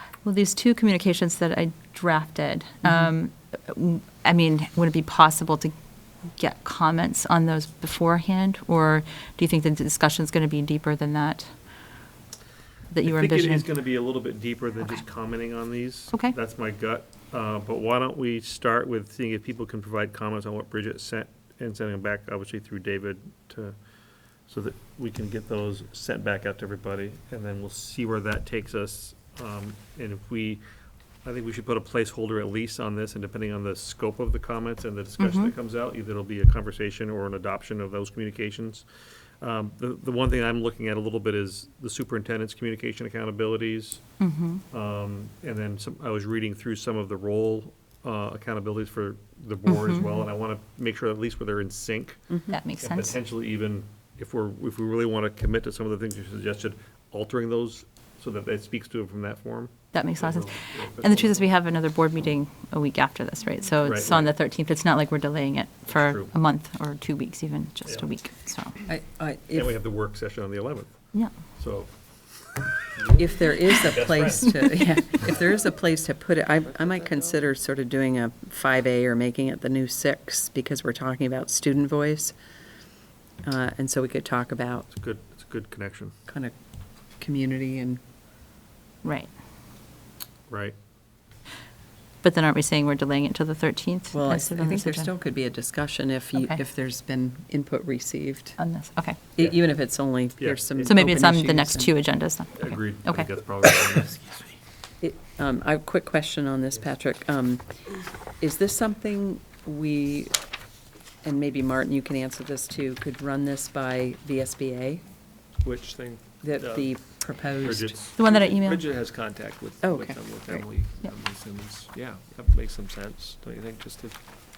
Well, these two communications that I drafted, Mm-hmm. um, w- I mean, would it be possible to get comments on those beforehand? Or do you think the discussion's going to be deeper than that? That you were I think it envisioning? is going to be a little bit deeper than Okay. just commenting on these. Okay. That's my gut. Uh, But why don't we start with seeing if people can provide comments on what Bridget sent and sending them back, obviously through David, to, so that we can get those sent back out to everybody. And then we'll see where that takes us. Um, And if we, I think we should put a placeholder at least on this, and depending on the scope of the comments and the discussion Mm-hmm. that comes out, either it'll be a conversation or an adoption of those communications. Um, The, the one thing I'm looking at a little bit is the superintendent's communication accountabilities. Mm-hmm. Um, And then some, I was reading through some of the role uh, accountabilities for the board as well, and I want to make sure at least where they're in sync. That Mm-hmm. makes And sense. potentially even, if we're, if we really want to commit to some of the things you suggested, altering those so that it speaks to it from that form. That makes a lot of sense. Yeah, but- And the truth is, we have another board meeting a week after this, right? So it's Right, on the right. 13th. It's not like we're delaying it for true. a month or two weeks, even, just Yeah. a week, so, I- I- And we if, have the work session on the 11th, yeah. so. if there is a place to, yeah, if there is a place to put it, I, I might consider sort of doing a 5A or making it the new 6, because we're talking about student voice. Uh, And so we could talk about It's a good, it's a good connection, kind of community and, Right. right? But then aren't we saying we're delaying it till the 13th? well, I I That's on think this there agenda. still could be a discussion if, you- Okay. if there's been input received, On this, okay. E- even if it's only, there's some So maybe it's open on the issues next and- two agendas then? Okay. Agreed. I think Okay. That's probably. It- um, I have a quick question on this, Patrick. Um, Is this something we, and maybe Martin, you can answer this too, could run this by VSBA? Which thing? That Uh, the proposed, Bridget's- The one that I emailed? Bridget has contact with, Oh, with okay, them, with great. Emily, Yep. Emily Simmons. Yeah, that makes some sense, don't you think, just to.